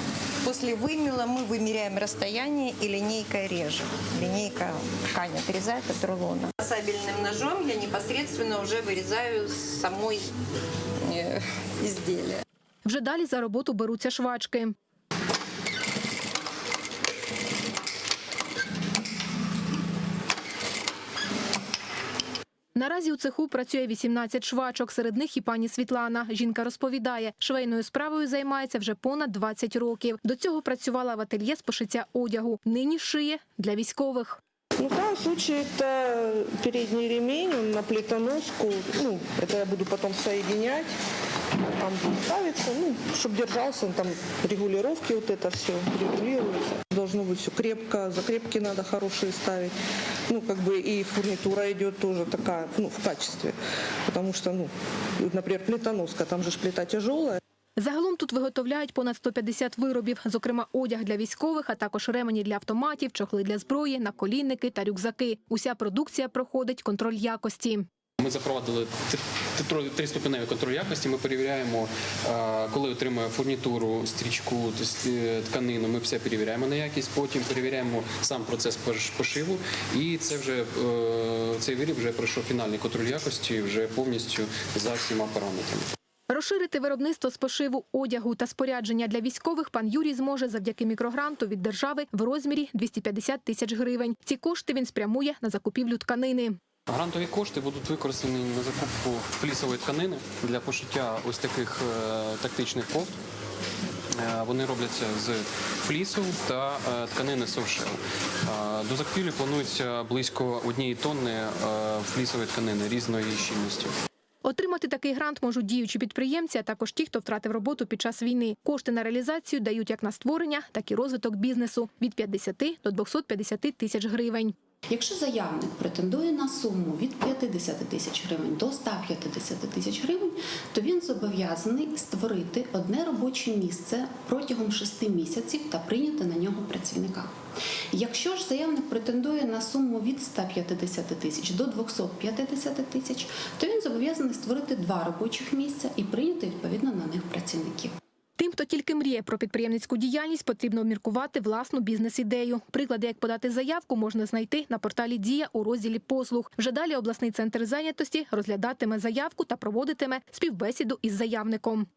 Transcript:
После вымела мы вымеряем расстояние и линейкой режем. Линейка ткань отрезает от рулона. Сабельным ножом я непосредственно уже вырезаю самой э, изделие. Вже далі за роботу беруться швачки. Наразі у цеху працює 18 швачок. Серед них і пані Світлана. Жінка розповідає, швейною справою займається вже понад 20 років. До цього працювала в ательє з пошиття одягу. Нині шиє для військових. Ну, в данном случае это передний ремень на плитоноску. Ну, это я буду потом соединять там ставится, ну, чтобы держался, там регулировки вот это все регулируется. Должно быть все крепко, закрепки надо хорошие ставить. Ну, как бы и фурнитура идет тоже такая, ну, в качестве. Потому что, ну, например, плитоноска, там же плита тяжелая. Загалом тут виготовляють понад 150 виробів, зокрема одяг для військових, а також ремені для автоматів, чохли для зброї, наколінники та рюкзаки. Уся продукція проходить контроль якості. Ми запровадили три- триступеневий контроль якості. Ми перевіряємо, е, коли отримує фурнітуру, стрічку, е, тканину. Ми все перевіряємо на якість. Потім перевіряємо сам процес пошиву. І це вже е, цей виріб вже пройшов фінальний контроль якості вже повністю за всіма параметрами. Розширити виробництво з пошиву одягу та спорядження для військових пан Юрій зможе завдяки мікрогранту від держави в розмірі 250 тисяч гривень. Ці кошти він спрямує на закупівлю тканини. Грантові кошти будуть використані на закупку флісової тканини для пошиття ось таких е, тактичних кофт. Е, Вони робляться з флісу та е, тканини совшел. До закупівлі планується близько однієї тонни флісової тканини різної щільності. Отримати такий грант можуть діючі підприємці, а також ті, хто втратив роботу під час війни. Кошти на реалізацію дають як на створення, так і розвиток бізнесу від 50 до 250 тисяч гривень. Якщо заявник претендує на суму від 50 тисяч гривень до 150 тисяч гривень, то він зобов'язаний створити одне робоче місце протягом 6 місяців та прийняти на нього працівника. Якщо ж заявник претендує на суму від 150 тисяч до 250 тисяч, то він зобов'язаний створити два робочих місця і прийняти відповідно на них працівників. Тим, хто тільки мріє про підприємницьку діяльність, потрібно обміркувати власну бізнес-ідею. Приклади, як подати заявку, можна знайти на порталі Дія у розділі послуг. Вже далі обласний центр зайнятості розглядатиме заявку та проводитиме співбесіду із заявником.